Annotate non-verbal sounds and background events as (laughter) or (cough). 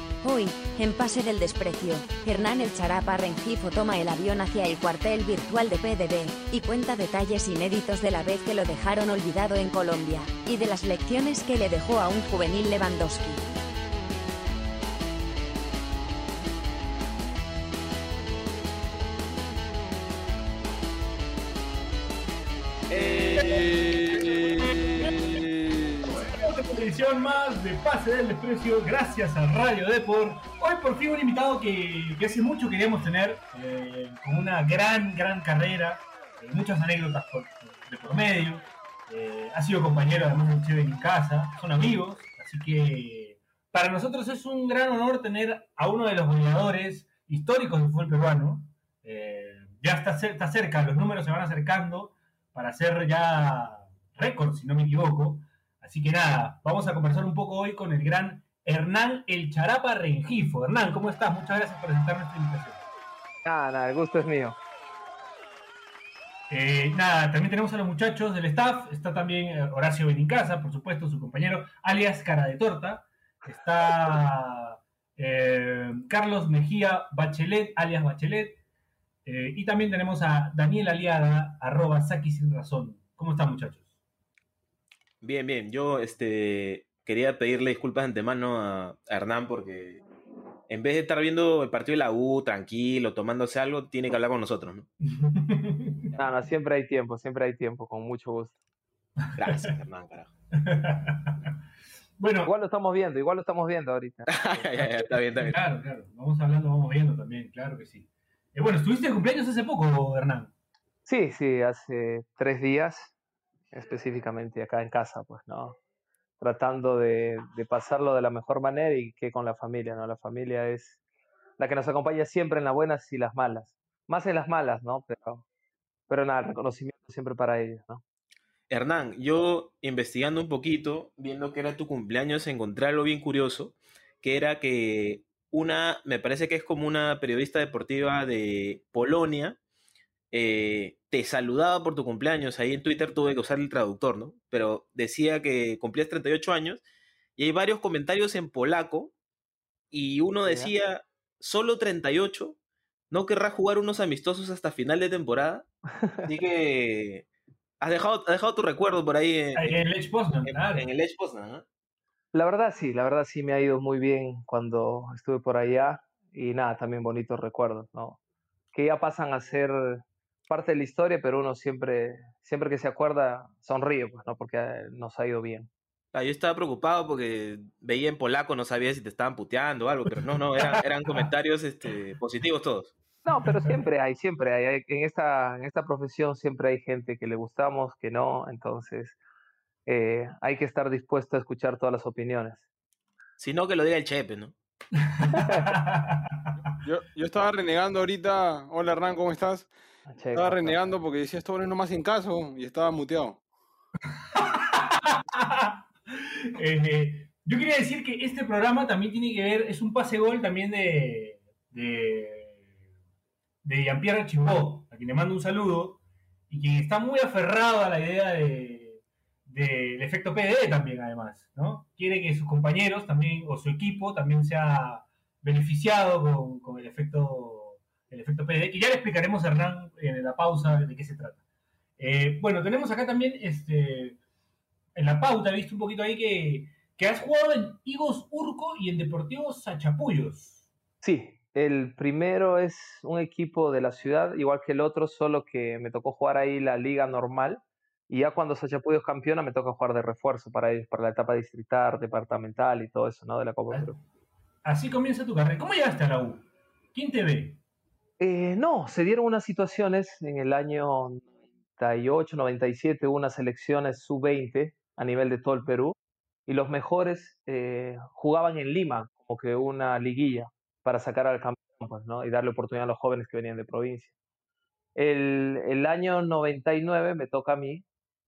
Hoy, en Pase del Desprecio, Hernán el Charapa Rengifo toma el avión hacia el cuartel virtual de PDD y cuenta detalles inéditos de la vez que lo dejaron olvidado en Colombia y de las lecciones que le dejó a un juvenil Lewandowski. Más de Pase del Desprecio, gracias a Radio Deport. Hoy por fin un invitado que, hace mucho queríamos tener, eh, con una gran, gran carrera, eh, muchas anécdotas de por medio. Eh, ha sido compañero además de en casa, son amigos, así que para nosotros es un gran honor tener a uno de los goleadores históricos del fútbol peruano. Ya está cerca, los números se van acercando para hacer ya récord, si no me equivoco. Así que nada, vamos a conversar un poco hoy con el gran Hernán El Charapa Rengifo. Hernán, ¿cómo estás? Muchas gracias por aceptar nuestra invitación. Nada, nada, el gusto es mío. Eh, nada, también tenemos a los muchachos del staff. Está también eh, Horacio Benincasa, por supuesto, su compañero, alias Cara de Torta. Está eh, Carlos Mejía Bachelet, alias Bachelet. Eh, y también tenemos a Daniel Aliaga, arroba Saki Sin Razón. ¿Cómo están, muchachos? Bien, bien. Yo este, quería pedirle disculpas de antemano a, a Hernán porque en vez de estar viendo el partido de la U tranquilo, tomándose algo, tiene que hablar con nosotros, ¿no? (laughs) No, no, siempre hay tiempo, siempre hay tiempo, con mucho gusto. Gracias, Hernán, carajo. (laughs) bueno, Igual lo estamos viendo, igual lo estamos viendo ahorita. Ya, (laughs) ya, ya, está bien, está bien. claro, claro. Vamos hablando, vamos viendo también, claro que sí. Eh, bueno, estuviste de cumpleaños hace poco, Hernán. Sí, sí, hace tres días, específicamente acá en casa, pues, ¿no? Tratando de, de pasarlo de la mejor manera y que con la familia, ¿no? La familia es la que nos acompaña siempre en las buenas y las malas. Más en las malas, ¿no? Pero, pero nada, reconocimiento siempre para ellos, ¿no? Hernán, yo investigando un poquito, viendo que era tu cumpleaños, encontré algo bien curioso, que era que una, me parece que es como una periodista deportiva de Polonia, eh, te saludaba por tu cumpleaños, ahí en Twitter tuve que usar el traductor, ¿no? Pero decía que cumplías 38 años y hay varios comentarios en polaco y uno decía, solo 38, ¿no querrás jugar unos amistosos hasta final de temporada? Así que has dejado, has dejado tu recuerdo por ahí en, En el Lech Poznan, en- claro. en el Edge Poznan, ¿no? La verdad sí, la verdad sí me ha ido muy bien cuando estuve por allá y nada, también bonitos recuerdos, ¿no? Que ya pasan a ser parte de la historia, pero uno siempre, siempre que se acuerda sonríe, pues, ¿no? Porque eh, nos ha ido bien. Ah, yo estaba preocupado porque veía en polaco, no sabía si te estaban puteando o algo, pero no, no, eran, eran comentarios este, positivos todos. No, pero siempre hay, siempre hay, hay- en esta, en esta profesión siempre hay gente que le gustamos, que no, entonces eh, hay que estar dispuesto a escuchar todas las opiniones. Si no, que lo diga el Chepe, ¿no? (laughs) Yo, yo estaba renegando ahorita. Hola Hernán, ¿cómo estás? Estaba renegando porque decía esto no más en caso y estaba muteado. (laughs) Eh, yo quería decir que este programa también tiene que ver, es un pase gol también de, de, de Jean-Pierre Chimbó, a quien le mando un saludo, y quien está muy aferrado a la idea de, del efecto PDD también, además, ¿no? Quiere que sus compañeros también, o su equipo, también sea beneficiado con, con el efecto el efecto PDD, que ya le explicaremos a Hernán en la pausa de qué se trata. Eh, bueno, tenemos acá también este, en la pauta, he visto un poquito ahí que, que has jugado en Higos Urco y en Deportivos Sachapullos. Sí, el primero es un equipo de la ciudad, igual que el otro, solo que me tocó jugar ahí la liga normal. Y ya cuando Sachapuyo es campeona, me toca jugar de refuerzo para ellos, para la etapa distrital, departamental y todo eso, ¿no? De la Copa Perú. Así comienza tu carrera. ¿Cómo llegaste a la U? ¿Quién te ve? Eh, no, se dieron unas situaciones en el año 98, 97, hubo unas elecciones sub-20 a nivel de todo el Perú y los mejores eh, jugaban en Lima, como que una liguilla para sacar al campeón, pues, ¿no? Y darle oportunidad a los jóvenes que venían de provincia. El, año 99 me toca a mí